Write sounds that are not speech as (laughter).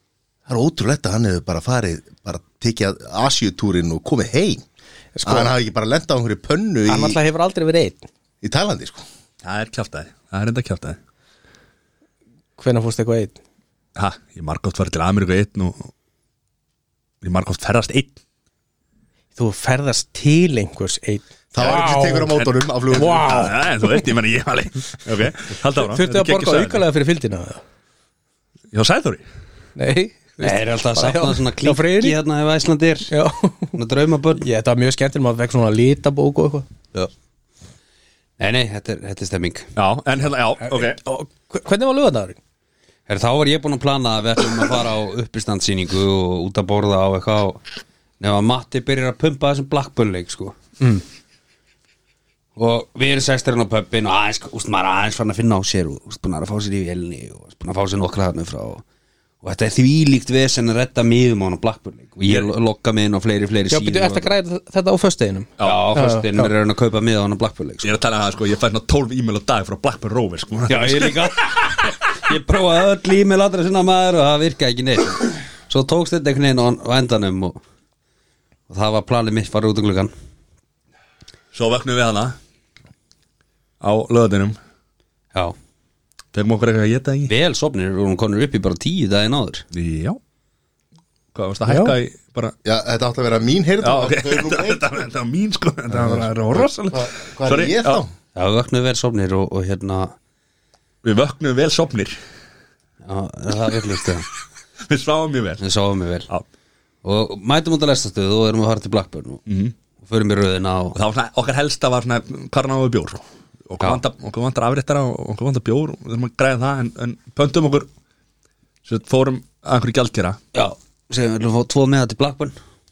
Það er ótrúlegt að hann hefur bara farið bara tekið Asiutúrin og komið heim Sko- að hann hafi ekki bara lendað á einhverju pönnu hann í, alltaf hefur aldrei verið einn í Tælandi sko. Það er kjáftæði, það er enda kjáftæði hvenær fórst eitthvað einn Ha, ég margótt farið til Ameríku einn og Ég margótt ferðast einn þú ferðast til einhvers einn það var ekki sem tekur á mótorum á flugum Já, En þú veit, ég menn ég alveg Ok, halda ára þurftu að borga aukalega fyrir fylgdina eða? Já, sæður því nei, Það er alltaf að sapna svona já, klíki Freyri. hérna ef Æsland er Já. Svona draumabörn Ég, þetta var mjög skemmtileg, maður fekk svona litabók og eitthvað Nei, nei, þetta er, þetta er stemming Já, en hérna, já, ok Og hve- hvernig var lögadagurinn? Her, Þá var ég búinn að plana að við ætlum að fara á uppistandsýningu og út að borða á eitthvað og nefn að Matti byrjar að pumpa þessum blackbullleik sko mm. og við erum sesturinn á pöppin og aðeins, úst, maður er aðeins fann að finna á sér og úst, búin að fá sér í vélni og búin að fá sér nokkra þarna frá og, og þetta er þvílíkt vesen að redda miðum á hann á blackbullleik og ég lo- lokka mig inn á fleiri, fleiri Já, byrju, og- eftir að græða þetta á föstudeginum Já, á föstudinn er hann að kaupa miða á hann á blackbullleik Ég er að tala um það, sko, ég fæði svona 12 e-mail á dag frá Blackburn Rover, sko Já, ég líka (laughs) Ég prófaði öll e-mail adressina maður og það virkaði ekki neitt Svo tókst þetta einhvern veginn á á endanum og, og það var planið mitt fara út um gluggan Svo vöknum við hana Á löðinum Já Tegum okkur eitthvað að geta ekki Vel sopnir og hún konur upp í bara tíu daginn áður Já Hvað varst að hækka í bara Já, þetta átti að vera mín heyrð Já, ok, (laughs) þetta þetta- þetta var mín sko Þetta var- þetta var rosalega Hvað er Sorry, ég já, þá? Já, við vöknuðu vel sopnir og, og hérna Við vöknum vel sopnir Já, það virðlust það Við sváum mjög vel Við sáum við vel Já. og mætum út að lestastöðu og erum að fara til Blackburn og, og förum í röðina og og það var svona, okkar helsta var svona hvað náðu bjór og okkur Já. vantar, okkur vantar afréttara og okkur vantar bjór og við þurfum að græða það en, en pöntum okkur sem sagt, fórum að einhverju gjaldkjara já, segjum við ætlum að fá tvo meða til Blackburn